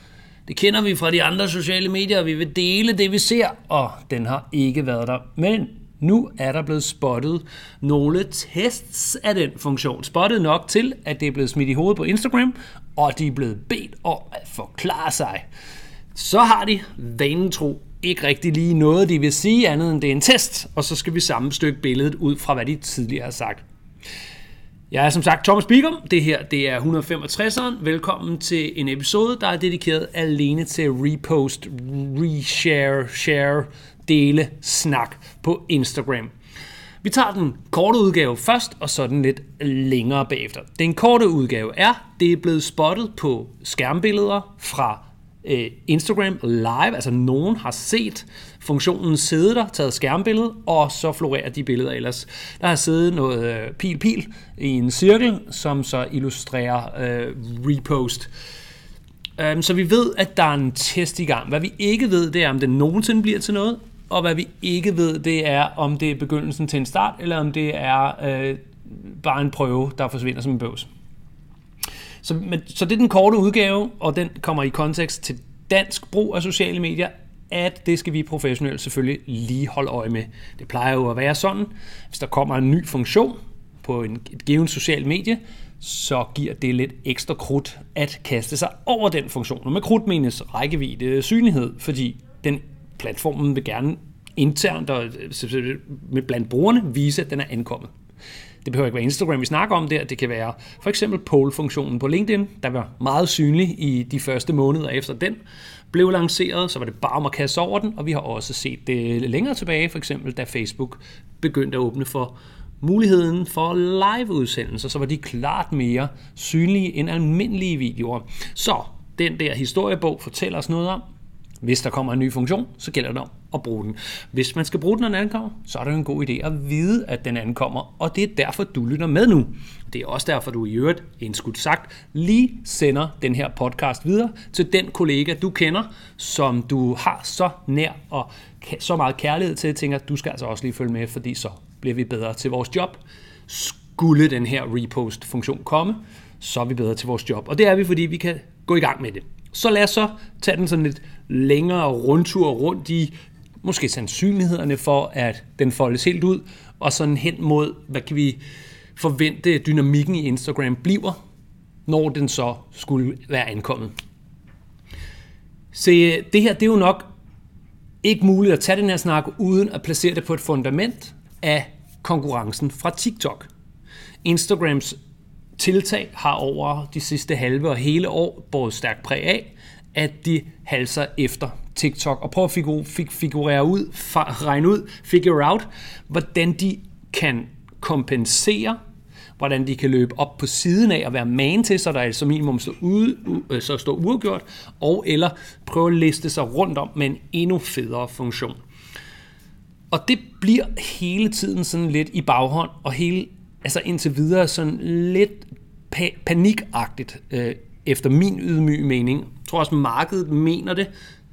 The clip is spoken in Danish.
Det kender vi fra de andre sociale medier, vi vil dele det, vi ser, og den har ikke været der. Men nu er der blevet spottet nogle tests af den funktion. Spottet nok til, at det er blevet smidt i hovedet på Instagram, og de er blevet bedt om at forklare sig. Så har de, vanen tro, ikke rigtig lige noget, de vil sige andet end det er en test, og så skal vi sammenstykke billedet ud fra, hvad de tidligere har sagt. Jeg er som sagt Thomas Bigum. Det her det er 165'eren. Velkommen til en episode, der er dedikeret alene til repost, reshare, share, dele, snak på Instagram. Vi tager den korte udgave først, og så den lidt længere bagefter. Den korte udgave er, det er blevet spottet på skærmbilleder fra øh, Instagram Live, altså nogen har set funktionen sidde der, taget skærmbillede, og så florerer de billeder ellers. Der har siddet noget pil-pil øh, i en cirkel, som så illustrerer øh, repost. Um, så vi ved, at der er en test i gang. Hvad vi ikke ved, det er, om det nogensinde bliver til noget, og hvad vi ikke ved, det er, om det er begyndelsen til en start, eller om det er øh, bare en prøve, der forsvinder som en bøvs. Så, men, så det er den korte udgave, og den kommer i kontekst til dansk brug af sociale medier, at det skal vi professionelt selvfølgelig lige holde øje med. Det plejer jo at være sådan, hvis der kommer en ny funktion på en, et givet social medie, så giver det lidt ekstra krudt at kaste sig over den funktion. Og med krudt menes rækkevidde synlighed, fordi den platformen vil gerne internt og øh, med blandt brugerne vise, at den er ankommet. Det behøver ikke være Instagram, vi snakker om der. Det kan være for eksempel poll-funktionen på LinkedIn, der var meget synlig i de første måneder efter den blev lanceret. Så var det bare om at kaste over den, og vi har også set det længere tilbage, for eksempel da Facebook begyndte at åbne for muligheden for live-udsendelser, så var de klart mere synlige end almindelige videoer. Så den der historiebog fortæller os noget om, hvis der kommer en ny funktion, så gælder det om at bruge den. Hvis man skal bruge den, når den ankommer, så er det en god idé at vide, at den ankommer, og det er derfor, du lytter med nu. Det er også derfor, du i øvrigt, indskudt sagt, lige sender den her podcast videre til den kollega, du kender, som du har så nær og så meget kærlighed til, tænker, du skal altså også lige følge med, fordi så bliver vi bedre til vores job. Skulle den her repost-funktion komme, så er vi bedre til vores job. Og det er vi, fordi vi kan gå i gang med det. Så lad os så tage den sådan lidt længere rundtur rundt i måske sandsynlighederne for, at den foldes helt ud, og sådan hen mod, hvad kan vi forvente, dynamikken i Instagram bliver, når den så skulle være ankommet. Se, det her det er jo nok ikke muligt at tage den her snak, uden at placere det på et fundament af konkurrencen fra TikTok. Instagrams tiltag har over de sidste halve og hele år båret stærkt præg af, at de halser efter TikTok og prøv at figurere ud, regne ud, figure out, hvordan de kan kompensere, hvordan de kan løbe op på siden af og være man til, så der er som minimum står, ude, øh, så står uafgjort, og eller prøve at liste sig rundt om med en endnu federe funktion. Og det bliver hele tiden sådan lidt i baghånd, og hele, altså indtil videre sådan lidt pa- panikagtigt, øh, efter min ydmyge mening. Jeg tror også, markedet mener det,